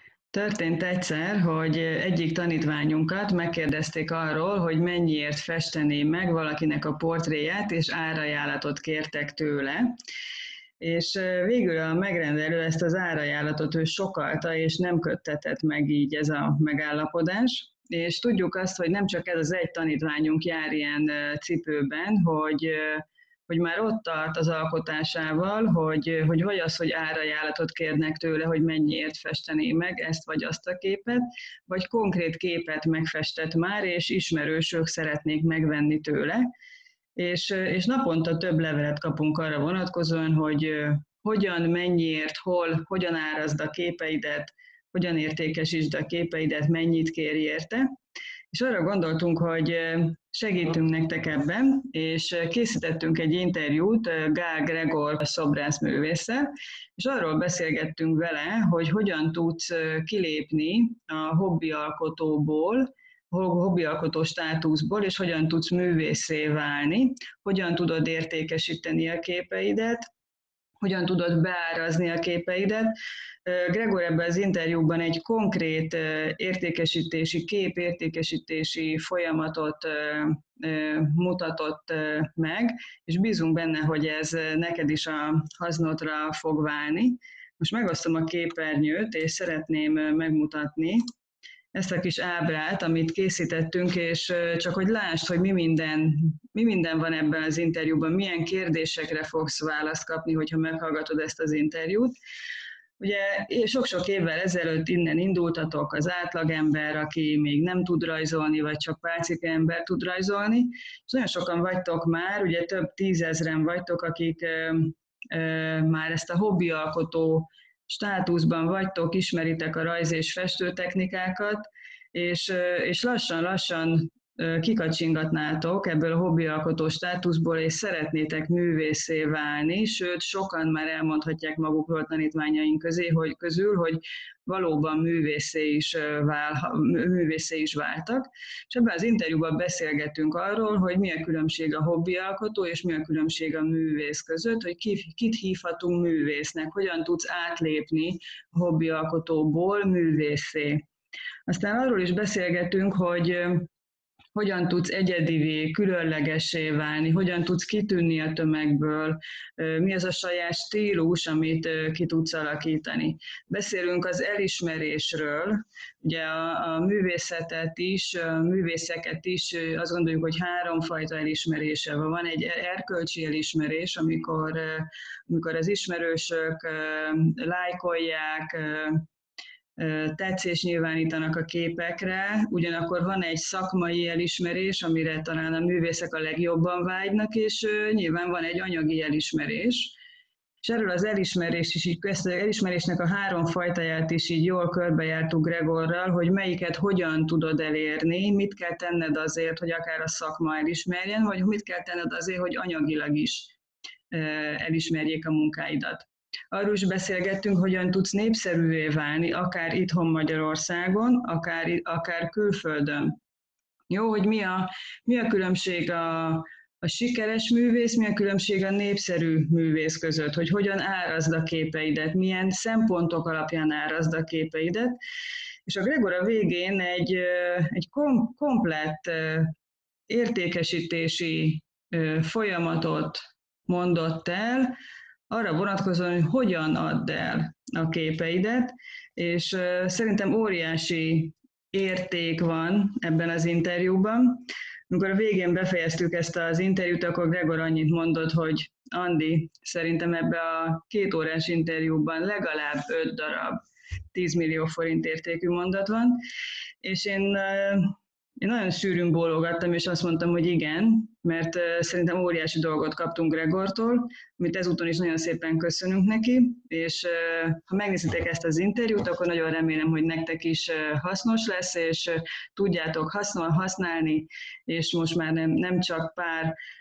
Történt egyszer, hogy egyik tanítványunkat megkérdezték arról, hogy mennyiért festené meg valakinek a portréját, és árajánlatot kértek tőle. És végül a megrendelő ezt az árajánlatot ő sokalta, és nem köttetett meg így ez a megállapodás. És tudjuk azt, hogy nem csak ez az egy tanítványunk jár ilyen cipőben, hogy hogy már ott tart az alkotásával, hogy, hogy vagy az, hogy árajánlatot kérnek tőle, hogy mennyiért festené meg ezt vagy azt a képet, vagy konkrét képet megfestett már, és ismerősök szeretnék megvenni tőle. És, és naponta több levelet kapunk arra vonatkozóan, hogy hogyan, mennyiért, hol, hogyan árazd a képeidet, hogyan értékesítsd a képeidet, mennyit kér érte. És arra gondoltunk, hogy segítünk nektek ebben, és készítettünk egy interjút Gál Gregor szobrászművésszel, és arról beszélgettünk vele, hogy hogyan tudsz kilépni a hobbialkotóból, hobbialkotó státuszból, és hogyan tudsz művészé válni, hogyan tudod értékesíteni a képeidet, hogyan tudod beárazni a képeidet. Gregor ebben az interjúban egy konkrét értékesítési, képértékesítési folyamatot mutatott meg, és bízunk benne, hogy ez neked is a hasznodra fog válni. Most megosztom a képernyőt, és szeretném megmutatni ezt a kis ábrát, amit készítettünk, és csak hogy lásd, hogy mi minden, mi minden van ebben az interjúban, milyen kérdésekre fogsz választ kapni, hogyha meghallgatod ezt az interjút. Ugye sok-sok évvel ezelőtt innen indultatok az átlagember, aki még nem tud rajzolni, vagy csak pálcika ember tud rajzolni, és nagyon sokan vagytok már, ugye több tízezren vagytok, akik már ezt a hobbialkotó státuszban vagytok, ismeritek a rajz és festőtechnikákat, és, és lassan-lassan kikacsingatnátok ebből a hobbialkotó státuszból, és szeretnétek művészé válni, sőt, sokan már elmondhatják magukról tanítványaink közé, hogy, közül, hogy valóban művészé is, vál, művészé is váltak. És ebben az interjúban beszélgetünk arról, hogy mi a különbség a hobbialkotó és mi a különbség a művész között, hogy kit hívhatunk művésznek, hogyan tudsz átlépni a hobbialkotóból művészé. Aztán arról is beszélgetünk, hogy hogyan tudsz egyedivé, különlegessé válni, hogyan tudsz kitűnni a tömegből, mi az a saját stílus, amit ki tudsz alakítani. Beszélünk az elismerésről, ugye a, a művészetet is, a művészeket is azt gondoljuk, hogy háromfajta elismerése van. Van egy erkölcsi elismerés, amikor, amikor az ismerősök lájkolják, tetszés nyilvánítanak a képekre, ugyanakkor van egy szakmai elismerés, amire talán a művészek a legjobban vágynak, és nyilván van egy anyagi elismerés. És erről az elismerés is, így, ezt az elismerésnek a három fajtáját is így jól körbejártuk Gregorral, hogy melyiket hogyan tudod elérni, mit kell tenned azért, hogy akár a szakma elismerjen, vagy mit kell tenned azért, hogy anyagilag is elismerjék a munkáidat. Arról is beszélgettünk, hogyan tudsz népszerűvé válni, akár itthon Magyarországon, akár, akár külföldön. Jó, hogy mi a, mi a különbség a, a sikeres művész, mi a különbség a népszerű művész között, hogy hogyan árazd a képeidet, milyen szempontok alapján árazd a képeidet. És a Gregor a végén egy, egy kom, komplett értékesítési folyamatot mondott el, arra vonatkozóan, hogy hogyan add el a képeidet, és szerintem óriási érték van ebben az interjúban. Amikor a végén befejeztük ezt az interjút, akkor Gregor annyit mondott, hogy Andi, szerintem ebbe a két órás interjúban legalább öt darab 10 millió forint értékű mondat van, és én én nagyon sűrűn bólogattam, és azt mondtam, hogy igen, mert szerintem óriási dolgot kaptunk Gregortól, amit ezúton is nagyon szépen köszönünk neki, és ha megnézitek ezt az interjút, akkor nagyon remélem, hogy nektek is hasznos lesz, és tudjátok használ, használni, és most már nem, nem csak pár